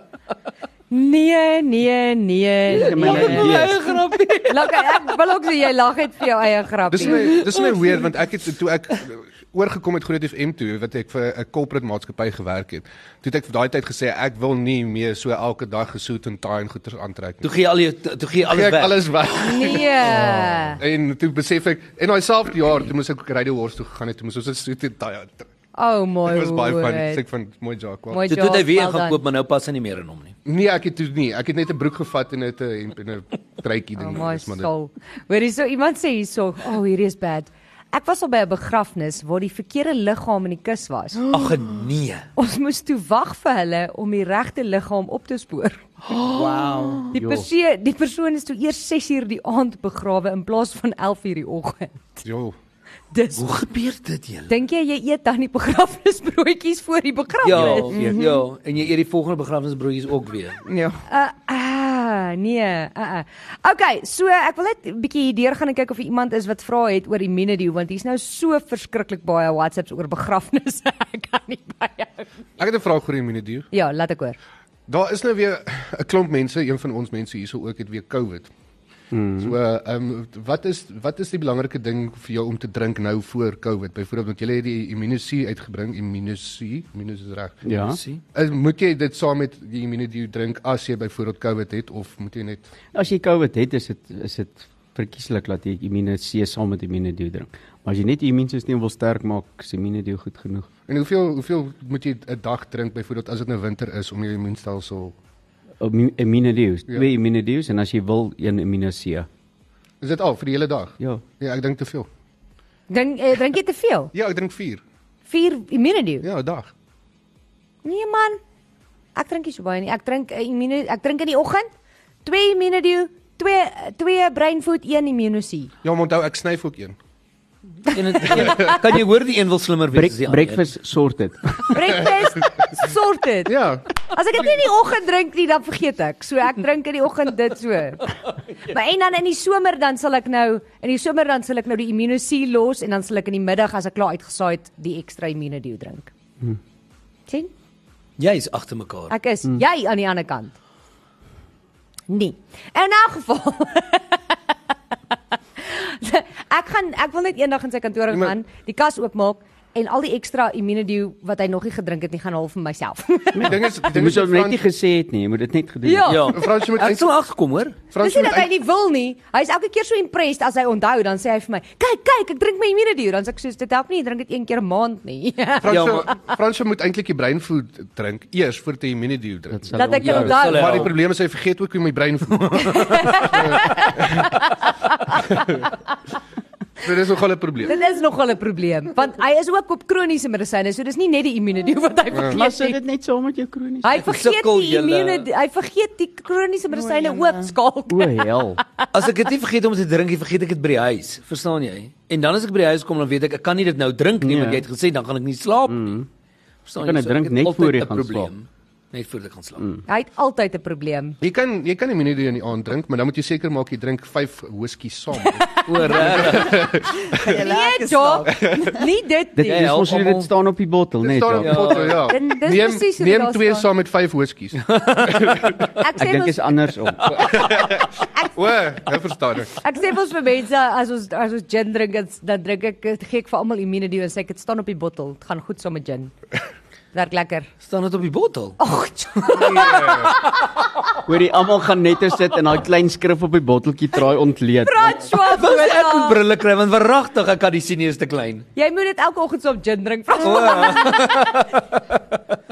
Nee, nee, nee. my nee. Lag ek wil ook sê jy lag net vir jou eie Dis grappie. my dis my weird want ek het toe ek oorgekom het Groot FM toe wat ek vir 'n corporate maatskappy gewerk het. Toe het ek vir daai tyd gesê ek wil nie meer so elke dag gesoet en taai en goeters aantrek Toe nie. gee al jou toe gee alles Gee ek weg. alles weg. Nee. En toe besef ek en daai selfde jaar toe moes ek Radio Horse toe gegaan het, toe moes ons 'n soet en taai aantrek. Oh my Dit was baie fun. Ek sê word. ek van mooi Jacques. wel. Mooi Toe toe het hy Jacques, weer well gaan done. koop, maar nou pas hy nie meer in hom nie. Nee, ek het toe nie. Ek het net 'n broek gevat en dit 'n hemp en 'n truitjie Oh ding. my dis maar dit. soul. Hoorie so iemand sê hierso, "Oh, hierdie is bad." Ek was al by 'n begrafnis waar die verkeerde liggaam in die kus was. Ag nee. Ons moes toe wag vir hulle om die regte liggaam op te spoor. Wow. Die Jo. persoon, die persoon is toe eers 6uur die aand begrawe in plaas van 11uur die oggend. Jo. Dis Hoe gebeur dit julle? Dink jy jy eet dan die begrafnisbroodjies voor die Ja, begrafnis? ja, en jy eet die volgende begrafnisbroodjies ook weer. Ja. Uh, ah, nee. Uh, uh. Okay, so ek wil net 'n bietjie hier deur gaan en kyk of hier iemand is wat vra het oor immunity want hier's nou so verskriklik baie WhatsApps oor begrafnisse. ek kan nie byhou. Ek het 'n vraag vir Immunedio. Ja, laat ek hoor. Daar is nou weer 'n klomp mense, een van ons mense hierso ook het weer COVID. Mm. So, ehm um, wat is wat is die belangrike ding vir jou om te drink nou voor COVID? Byvoorbeeld want jy het die immunisie uitgebring, immunisie, minus is reg. Ja. Sien? Is moet jy dit saam met die immunidio drink as jy byvoorbeeld COVID het of moet jy net As jy COVID het, is dit is dit verkieslik dat jy Immuno C saam met Immuno D drink. Maar as jy net die immuunstelsel wil sterk maak, is Immuno D goed genoeg. En hoeveel hoeveel moet jy 'n dag drink byvoorbeeld as dit nou winter is om jou immuunstelsel Immuno D, twee Immuno D's en as jy wil een Ja. Immuno C. Is dit al vir die hele dag? Ja. Ja, ek drink te veel. Dink eh, drink jy te veel? Ja, ek drink 4. 4 immunity. Ja, 'n dag. Nee man. Ek drink nie so baie nie. Ek drink eh, immunity, ek drink in die oggend 2 immunity, 2 2 brain food, 1 immunity. Ja, maar onthou ek snyf ook een. En het, en, kan jy hoor die een wil slimmer wees Break, as die ander? breakfast sorted. Breakfast sorted. Ja. As ek dit nie in die oggend drink nie, dan vergeet ek. So ek drink in die oggend dit so. Maar en dan in die somer dan sal ek nou in die somer dan sal ek nou die immunosie los en dan sal ek in die middag as ek klaar uitgesaai het die ekstra immunodie drink. sien? Jy is agter mekaar. Ek is jy aan die ander kant. Nee. In elk geval. ek gaan ek wil net eendag in sy kantoor Nee, maar- gaan, die kas oopmaak en al die ekstra immunodie wat hy nog nie gedrink het nie gaan haal vir myself. Die ding is, die Jy ding moes is hom net nie Frans, gesê het nie, jy moet dit net gedoen Ja. het. Ja. Frans, jy moet Ek eintlik sou agterkom hoor. Frans Dis jy nie moet dat hy eintlik nie wil nie. Hy's elke keer so impressed as hy onthou, dan sê hy vir my, "Kyk, kyk, ek drink my immunity." Dan sê ek soos, "Dit help nie, jy drink dit een keer 'n maand nie." Frans, Ja, jy- Frans jy moet eintlik die brain food drink eers voordat jy immunity drink. sal Laat ek Ja, kan dit sal onthou. hy- Maar die probleem is hy vergeet ook hoe my brein voel. so dis nogal 'n probleem. Dit is nogal 'n probleem, want hy is ook op kroniese medisyne, so dis nie net die immunity wat hy Maar sou vergeet nie. dit net saam met jou kronies? Hy vergeet Sukkel die julle. immunity, hy vergeet die kroniese medisyne jene. ook skalk. O hel. As ek dit nie vergeet om te drink, nie, vergeet ek dit by die huis. Verstaan jy? En dan as ek by die huis kom, dan weet ek ek kan nie dit nou drink nie, Nee. want jy het gesê dan gaan ek nie slaap nie. Verstaan jy? Kan dit So ek drink het net altyd voor jy 'n gaan probleem. Net voor ek gaan slaap. Hy het altyd 'n probleem. Jy kan jy kan immunity in die aand drink, maar dan moet jy seker maak jy drink 5 whisky saam. Oor regtig. Nee, Jo. Nie dit Dit nie. is help mos hoe almal. dit staan op die bottel, Dit net. staan op die Ja. bottel, ja. Dit- dit is Neem presies hoe dit neem daar twee staan. saam met 5 whiskies. Ek Ek sê dink mos is andersom. O, nou verstaan ek. Ek sê mos vir mense as ons as ons gin drink dan- dan drink ek gee ek vir almal immunity en sê ek dit staan op die bottel. Dit gaan goed saam met gin. Werk lekker. Staan dit op die bottel? Ag, Hoorie, almal gaan net sit en daai klein skrif op die botteltjie traai ontleed. François, Wou ek moet Botha. brille kry want verragtig ek kan die seniors te klein. jy moet dit elke oggend saam gin drink. François.